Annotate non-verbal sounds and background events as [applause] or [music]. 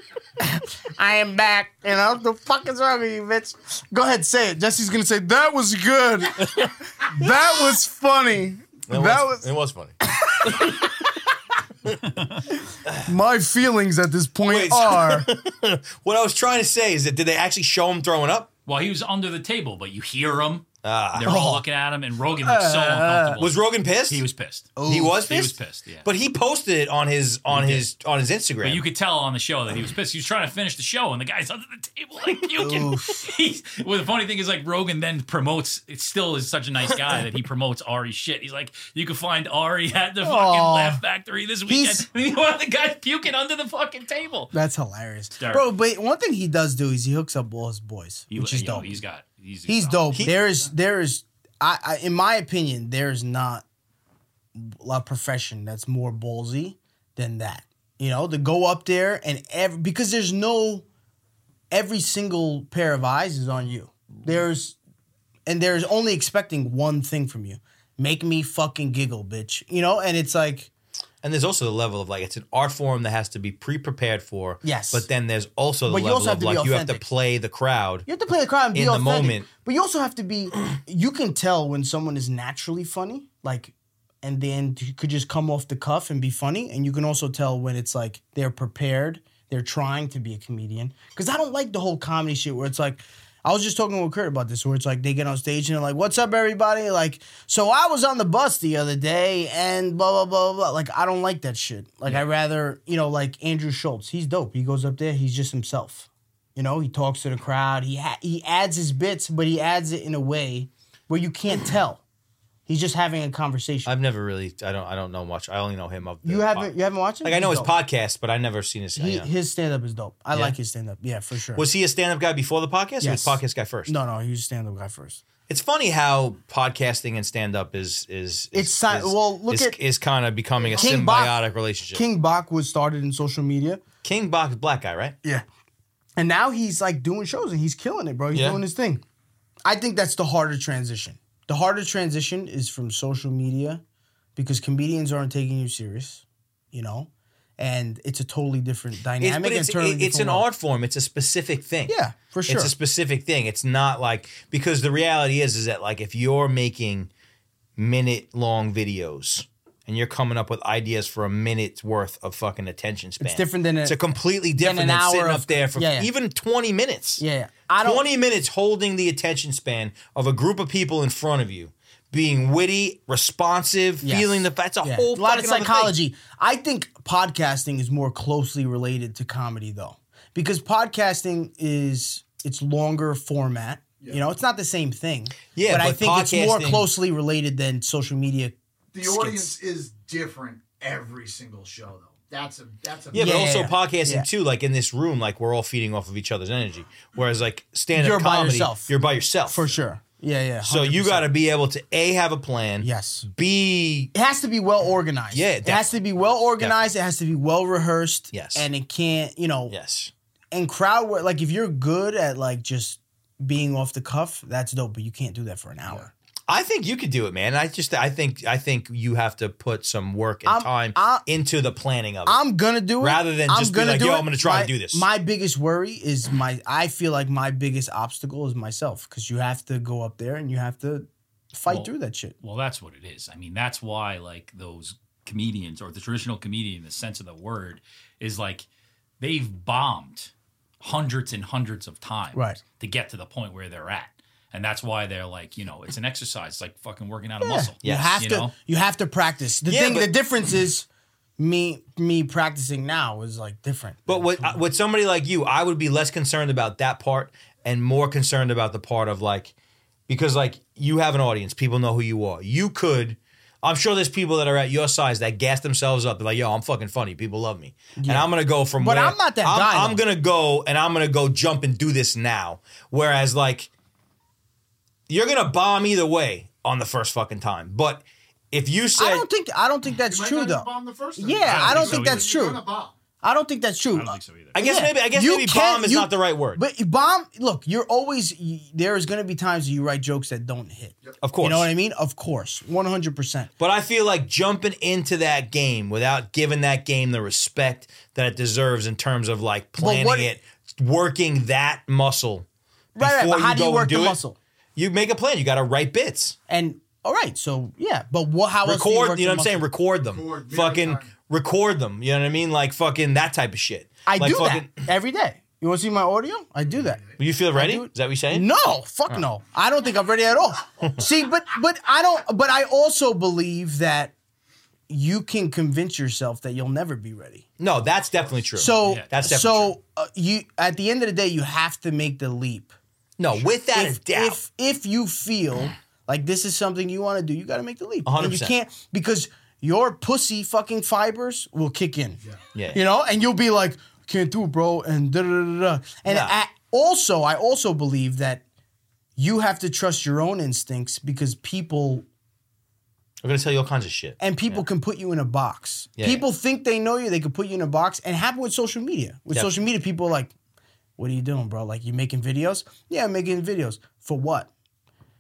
I am back. You know, the fuck is wrong with you, bitch? Go ahead, say it. Jesse's gonna say, that was good. that was funny. It that was, was it was funny. [laughs] my feelings at this point Wait, so- are What I was trying to say is that did they actually show him throwing up? Well, he was under the table, but you hear him. Ah. They're Oh. all looking at him, and Rogan looked so uncomfortable. Was Rogan pissed? He was pissed. Oh, He was pissed. He was pissed, yeah. But he posted it on his on He did. his on his Instagram. But you could tell on the show that he was pissed. He was trying to finish the show, and the guy's under the table like puking. [laughs] He's, well, the funny thing is, like Rogan then promotes. It still is such a nice guy that he promotes Ari's shit. He's like, you can find Ari at the fucking Aw. Laugh Factory this weekend. [laughs] He's- And Meanwhile, the guy's puking under the fucking table. That's hilarious, dark. bro. But one thing he does do is he hooks up all his boys, He- which is yo, dope. He's got. He's, He's dope. He- there is, there is, I, I, in my opinion, there is not a profession that's more ballsy than that. You know, to go up there and every because there's no, every single pair of eyes is on you. There's, and there's only expecting one thing from you: make me fucking giggle, bitch. You know, and it's like, and there's also the level of like it's an art form that has to be pre prepared for. Yes. But then there's also the But you level also have of to be like you have to authentic. play the crowd. You have to play the crowd and be In the authentic, moment. But you also have to be. [clears throat] You can tell when someone is naturally funny, like, and then you could just come off the cuff and be funny. And you can also tell when it's like they're prepared, they're trying to be a comedian. Because I don't like the whole comedy shit where it's like. I was just talking with Kurt about this, where it's like they get on stage and they're like, "What's up, everybody?" Like, so I was on the bus the other day, and blah blah blah blah. blah." Like, I don't like that shit. Like, I rather, you know, like Andrew Schultz. He's dope. He goes up there, he's just himself. You know, he talks to the crowd. He ha- he adds his bits, but he adds it in a way where you can't tell. He's just having a conversation. I've never really I don't I don't know much. I only know him of the you pod- haven't you haven't watched it? like I know He's his dope. podcast, but I never seen his. He, yeah. His stand up is dope. I Yeah? like his stand up. Yeah, for sure. was he a stand up guy before the podcast? Or was Yes. podcast guy first? no, no, he was a stand up guy first. It's funny how podcasting and stand up is is, is It's si- is, well, look is, at- is kind of becoming a King symbiotic Bach- relationship. King, King Bach was started in social media. King Bach is black guy, right? Yeah. And now he's like doing shows and he's killing it, bro. He's Yeah. doing his thing. I think that's the harder transition. The harder transition is from social media because comedians aren't taking you serious, you know? And it's a totally different It's, dynamic. but it's, and totally it- it's an different world. art form. It's a specific thing. Yeah, for sure. It's a specific thing. It's not like because the reality is is that like if you're making minute long videos and you're coming up with ideas for a minute's worth of fucking attention span. different than a- it's a completely different than, an hour sitting of- up there for yeah, yeah. even 20 minutes. yeah, yeah. I don't 20 minutes holding the attention span of a group of people in front of you, being witty, responsive, Yes. feeling the that's a yeah. whole a lot of fucking other thing. psychology. I think podcasting is more closely related to comedy though. Because podcasting is it's longer format. You know, it's not the same thing. Yeah, but, I but think it's more podcasting- closely related than social media The Skits. audience is different every single show, though. That's a that's a Yeah, but Yeah, also yeah, podcasting yeah. too. Like in this room, like we're all feeding off of each other's energy. Whereas like stand up You're by comedy, yourself. you're by yourself For sure. Yeah, yeah. So you 100%. got to be able to a have a plan. Yes. B It has to be well organized. Yeah, it has to be well organized. It has to be well rehearsed. Yes. and it can't, you know, yes. and crowd work. Like if you're good at like just being off the cuff, that's dope. But you can't do that for an hour. I think you could do it, man. I just I think I think you have to put some work and I'm- time I- into the planning of it. I'm gonna do it Rather than I'm just be gonna like, do "Yo, it." I'm gonna try my, and do this. My biggest worry is my. I feel like my biggest obstacle is myself because you have to go up there and you have to fight Well, through that shit. Well, that's what it is. I mean, that's why like those comedians or the traditional comedian in the sense of the word is like they've bombed hundreds and hundreds of times Right. to get to the point where they're at. And that's why they're like, you know, it's an exercise. It's like fucking working out a muscle. Yes. You have You to know? you have to practice. The Yeah, thing but- the difference is me me practicing now is like different. But with uh, with somebody like you, I would be less concerned about that part and more concerned about the part of like because like you have an audience, people know who you are. You could I'm sure there's people that are at your size that gas themselves up like, yo, I'm fucking funny. People love me. And I'm gonna go from But where- I'm not that I'm, guy, I'm though. gonna go and I'm gonna go jump and do this now. Whereas like you're gonna bomb either way on the first fucking time. But if you say I don't think I don't think that's You might true not even though. bomb the first time. Yeah, I don't think so that's You're true. gonna bomb. I don't think that's true. I don't think so either. I guess Yeah. maybe I guess You maybe can- bomb is you- not the right word. But bomb, look, you're always y there is going to be times you write jokes that don't hit. of course. You know what I mean? Of course, one hundred percent. But I feel like jumping into that game without giving that game the respect that it deserves in terms of like planning what- it, working that muscle. Right, right. before But how do you go work and the do it, muscle? You make a plan. You got to write bits. And all right, so yeah, but what? How else do you, Record. work You know the what I'm saying? muscle? Record them. Record, yeah, fucking time. record them. You know what I mean? Like fucking that type of shit. I like do fucking, that every day. You want to see my audio? I do that. You feel ready? Is that what you're saying? No, fuck no. I don't think I'm [laughs] ready at all. See, but but I don't. But I also believe that you can convince yourself that you'll never be ready. No, that's definitely true. So Yeah, that's definitely so uh, you at the end of the day, you have to make the leap. no, with that is If, doubt. if if you feel like this is something you want to do, you got to make the leap. And you 100%. can't because your pussy fucking fibers will kick in. yeah. You know, and you'll be like, can't do it, bro, and da da da da. And Yeah. I, also, I also believe that you have to trust your own instincts because people I'm gonna tell you all kinds of shit. and people can put you in a box. Yeah, people think they know you, they can put you in a box. And it happened with social media. With Yep. social media, people are like, What are you doing, bro? Like you making videos? Yeah, I'm making videos. For what?